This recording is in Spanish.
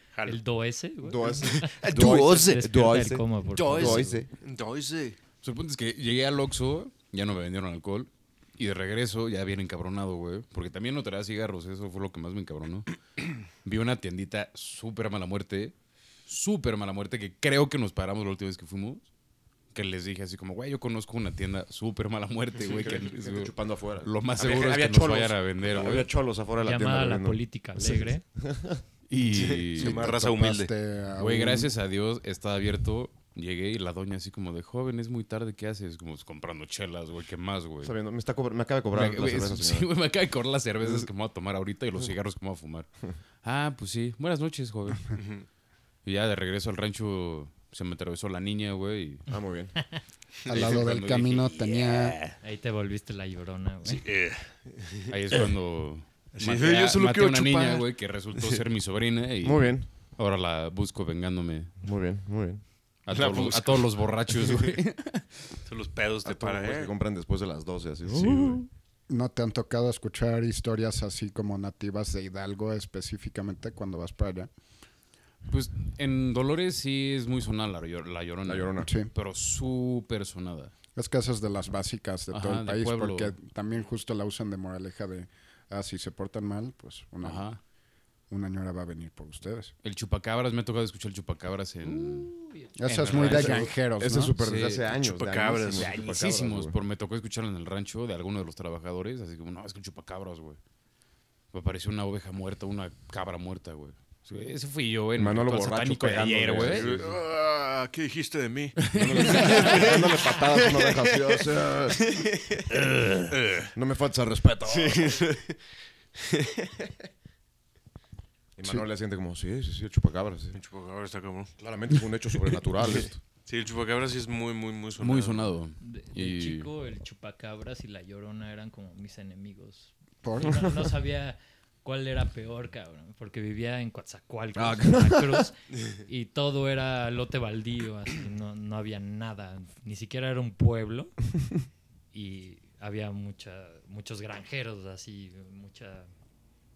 El 12, E. güey. El 12. 12. Despierta del coma, por favor. 12. Doise. Supongo es que llegué al Oxxo, ya no me vendieron alcohol. Y de regreso, ya bien encabronado, güey. Porque también no traía cigarros, eso fue lo que más me encabronó. Vi una tiendita súper mala muerte, súper mala muerte, que creo que nos paramos la última vez que fuimos. Que les dije así como, güey, yo conozco una tienda súper mala muerte, güey. que Gente chupando afuera. lo más Había- seguro había es que nos cholos. vayan a vender, Había güey. cholos afuera de la tienda. Llamada a la bebiendo. política alegre. Y, sí, Y te raza humilde. topaste a Ah, güey, un- gracias a Dios está abierto Llegué y la doña así como de joven, es muy tarde, ¿qué haces? Como comprando chelas, güey, ¿qué más, güey? Sabiendo, me, está cobr- me acaba de cobrar Me- la güey, cerveza, es- señora. sí, güey, me acaba de cobrar las cervezas que me voy a tomar ahorita y los cigarros que me voy a fumar. Ah, pues sí. Buenas noches, joven. y ya de regreso al rancho se me atravesó la niña, güey. y- Ah, muy bien. Al lado del camino tenía... Ahí te volviste la llorona, güey. Eh, Ahí es cuando Sí, maté, a- yo solo maté a quiero una chupar. niña, güey, que resultó ser mi sobrina y Muy bien, ahora la busco vengándome muy bien, muy bien. a, La todos los- busco. a todos los borrachos, güey. Son los pedos te A todos para, los Ah, que ¿eh? compran después de las 12, así. Sí, güey. ¿No te han tocado escuchar historias así como nativas de Hidalgo específicamente cuando vas para allá? Pues en Dolores sí es muy sonada la, llor- la llorona. La llorona. Sí. Pero súper sonada. Es que esa es de las básicas de todo Ajá, el de país, pueblo. porque también justo la usan de moraleja de, ah, si se portan mal, pues una, Ajá. una ñora va a venir por ustedes. El chupacabras, me ha tocado escuchar el chupacabras en... Esa En es muy de realidad, granjeros, Eso ¿no? es súper Sí. desde hace años. de Chupacabras. añísimos, De chupacabras, Muchísimos, güey. por me tocó escucharlo en el rancho de alguno de los trabajadores, así como, no, es que el chupacabras, güey. Me apareció una oveja muerta, una cabra muerta, güey. Sí, Ese fui yo, en Manolo el ritual borracho satánico de pegando, ayer, güey. güey. Sí, Ah, ¿Qué dijiste de mí? Dándole patadas a una oveja así, o sea, No me falta respeto. Y Manuel le siente como, sí, sí, sí, el chupacabras. sí. El chupacabra está cabrón. Claramente fue un hecho sobrenatural esto. Sí, el chupacabra sí es muy, muy, muy sonado. Muy sonado. De, de Y- chico, el chupacabras y la llorona eran como mis enemigos. Por- Y No, no sabía cuál era peor, cabrón, porque vivía en Coatzacoalcos, Ah, en Veracruz, y todo era lote baldío, así, no, no había nada, ni siquiera era un pueblo, y había mucha, muchos granjeros, así, mucha...